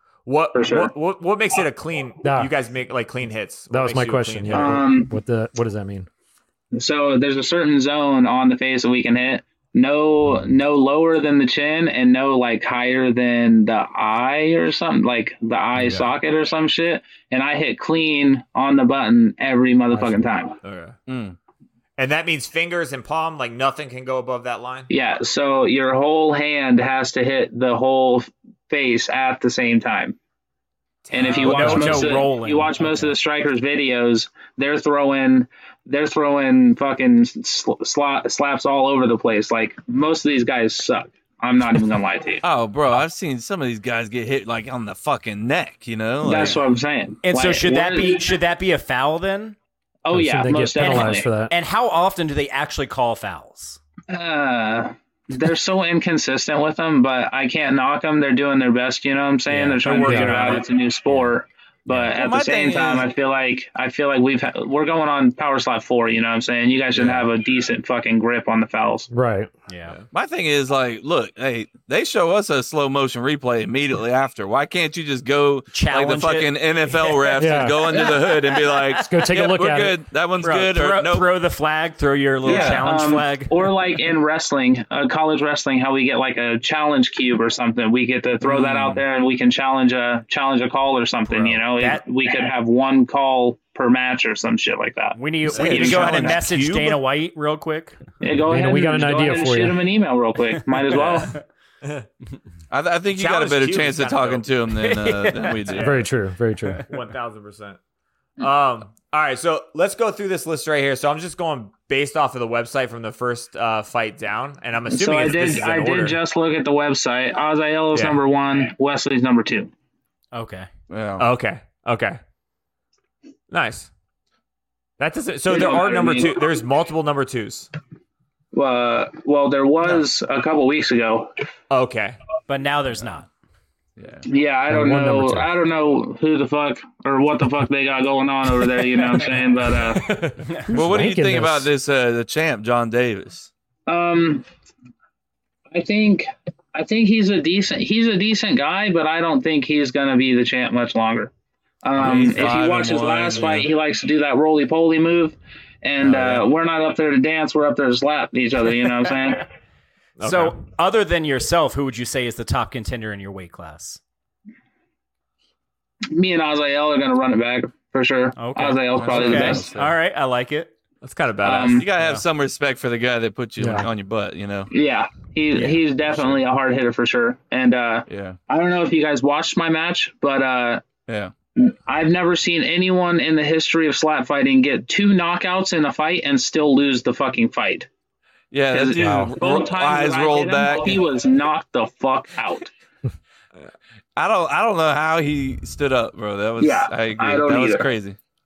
What, For sure. what what what makes it a clean? Nah. You guys make like clean hits. That What was makes my you a question. clean Yeah. hitter? Um, What the? What does that mean? So there's a certain zone on the face that we can hit. No, no lower than the chin, and no like higher than the eye or something, like the eye socket or some shit. And I hit clean on the button every motherfucking time. Okay. Mm. And that means fingers and palm. Like nothing can go above that line. Yeah. So your whole hand has to hit the whole face at the same time. And if you Oh, watch no, most no of, rolling. you watch most of the strikers' videos, they're throwing they're throwing fucking sl- sla- slaps all over the place. Like most of these guys suck. I'm not even gonna lie to you. Oh, bro, I've seen some of these guys get hit like on the fucking neck. You know, like, That's what I'm saying. And so Like, should that what- be should that be a foul then? Oh Or should yeah, they most get penalized definitely. for that. And how often do they actually call fouls? Uh, they're so inconsistent with them, but I can't knock them. They're doing their best. You know what I'm saying? they're trying to working figure it on out. it. It's a new sport. But Well, at my the same thing time, is- I feel like I feel like we've ha- we're going on power slot four. You know what I'm saying? You guys should have a decent fucking grip on the fouls. Right. Yeah. my thing is like, look, hey, they show us a slow motion replay immediately after. Why can't you just go Challenge like the fucking it. NFL refs Yeah. and go under the hood and be like, Let's go take a "Yep, look we're at it." good. That one's Throw, good throw, or nope. throw the flag, throw your little Yeah, challenge Um, flag. or like in wrestling, uh, college wrestling, how we get like a challenge cube or something. We get to throw that out there, and we can challenge a challenge a call or something. you know, If that- we could have one call per match or some shit like that. We need, we it, need to go ahead and challenge message cube? Dana White real quick. Yeah, go Dana, ahead. we got and- an go idea ahead and for shoot you. him an email real quick. Might as well. I, th- I think you got a Challenge better Cube chance is of kinda talking to him than, uh, than we do. Very true. Very true. One thousand percent. Um. All right, so let's go through this list right here. So I'm just going based off of the website from the first uh, fight down, and I'm assuming So I it's- this is did. in I order. did just look at the website. Ozael's Yeah. number one. Wesley's number two. Okay. Yeah. Uh, Okay. Okay. Nice. That doesn't. So It there don't are matter number to two. me. There's multiple number twos. Uh, well, there was a couple weeks ago. Okay. But now there's not. Yeah, I don't Number one, know. number two. I don't know who the fuck or what the fuck they got going on over there. You know what I'm saying? But uh, Well, what do you ranking think this? about this? Uh, the champ, John Davis. Um, I think I think he's a decent he's a decent guy, but I don't think he's gonna be the champ much longer. Um, He's if you five and watch his one, last yeah. fight, he likes to do that roly poly move, and Oh, yeah. uh, we're not up there to dance. We're up there to slap each other. You know what I'm saying? So, other than yourself, who would you say is the top contender in your weight class? Me and Azael are gonna run it back for sure. Okay. Azael's probably the Okay. best. All right. I like it. That's kind of badass. Um, You gotta have some respect for the guy that put you Yeah. on your butt. You know. yeah, he Yeah, he's definitely a hard hitter for sure. And uh, Yeah. I don't know if you guys watched my match, but uh, Yeah. I've never seen anyone in the history of slap fighting get two knockouts in a fight and still lose the fucking fight. Yeah. That His- dude, Wow. ro- Both times eyes that I rolled hit him, back. He was knocked the fuck out. I don't. I don't know how he stood up, bro. That was. Yeah, I agree. I don't that was either. crazy.